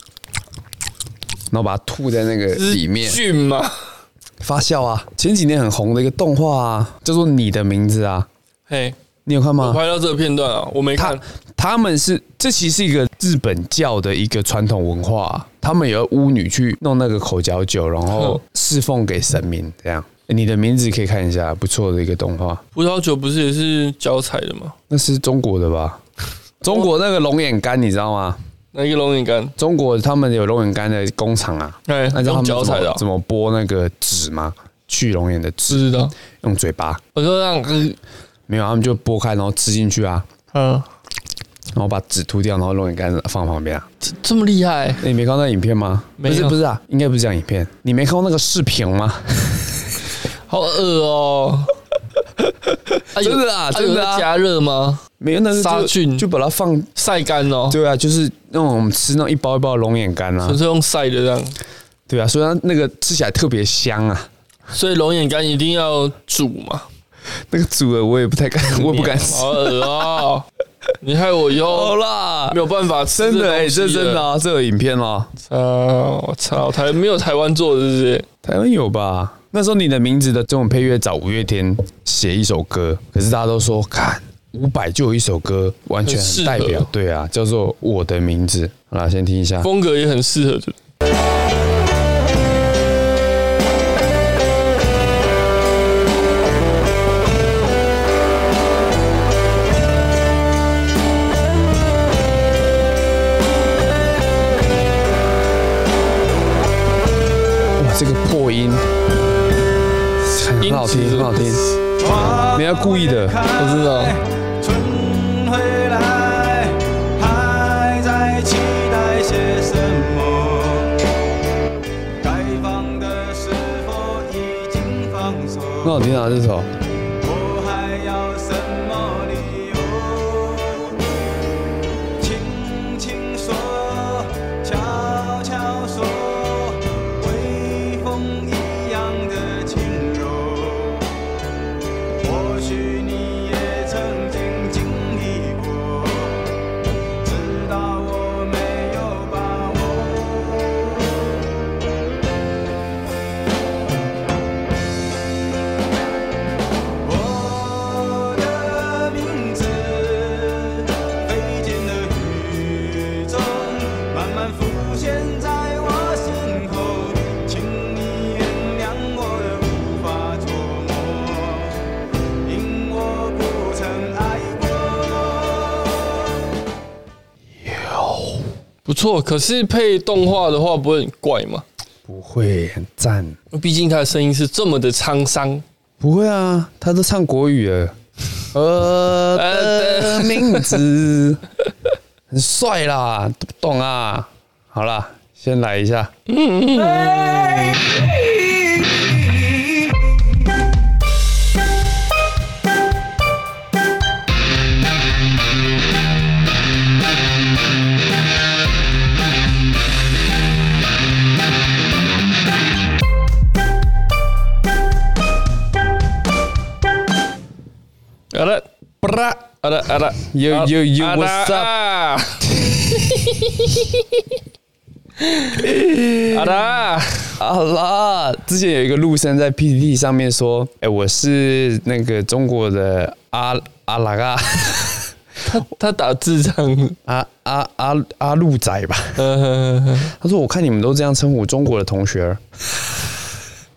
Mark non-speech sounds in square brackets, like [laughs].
然后把它吐在那个这是里面菌吗？ [laughs] 发酵啊。前几年很红的一个动画啊，叫做《你的名字》啊，嘿，你有看我吗？拍到这个片段啊，我没看他。他们是这其实是一个日本教的一个传统文化啊、他们有巫女去弄那个口嚼酒，然后哼侍奉给神明这样。你的名字可以看一下，不错的一个动画。葡萄酒不是也是脚踩的吗？那是中国的吧？中国那个龙眼干你知道吗？那一个龙眼干，中国他们有龙眼干的工厂啊，哎，那你知道他用们脚怎踩的么啊，怎么剥那个纸吗？去龙眼的不纸，知道。用嘴巴我就让，嗯没有，他们就剥开，然后吃进去啊，嗯，然后把纸吐掉，然后龙眼干放旁边啊。这这么厉害，那你没看到那影片吗？没不有是不是啊，应该不是这样影片。你没看过那个视频吗？好恶哦。啊 [laughs] 有真的啊啊有真的啊在加热吗？ [laughs] 没有，那是就杀菌就把它放。晒干哦，对啊，就是那种我们吃那种一包一包的龙眼干啊纯，粹用晒的这样。对啊，所以它那个吃起来特别香啊。 [laughs] 所以龙眼干一定要煮嘛，那个组合我也不太敢，我也不敢吃。好恶 [laughs] 哦！你害我以好后啦，没有办法吃哦真的哎、哎，这真的啊！啊，这有影片哦。呃我操，台没有台湾做的是不是？台湾有吧？那时候你的名字的中文配乐找五月天写一首歌，可是大家都说看伍佰就有一首歌完全很哦代很适表合，对啊，叫做《我的名字》。好啦，先听一下。风格也很适合，就哇，这个破音很好听，很好听，人家故意的。我知道。春回来，还在期待些什么？该放的是否已经放手？很好听啊，这首。我还要什么理由？轻轻说，悄悄说，微风一样的轻柔。或许你也曾经经历过，直到我没有把握。我的名字飞进了雨中，慢慢浮现在我心头，请你原谅我的无法琢磨，因我不曾爱过。不错，可是配动画的话不会很怪嘛？不会，很赞。毕竟他的声音是这么的沧桑。不会啊，他都唱国语了。 [laughs] 我的名字很帅啦，懂不懂啊？好啦，先来一下。好了，不啦，好了，好了，Uh, Yo, yo, yo, Ah, what's up？ up？好 [laughs] 啦，啊啦！之前有一个陆生在 PPT 上面说：“哎、我是那个中国的阿阿拉嘎 [laughs] 他他打智障， [laughs] 阿阿阿阿陆仔吧呃，？”他说：“我看你们都这样称呼中国的同学儿，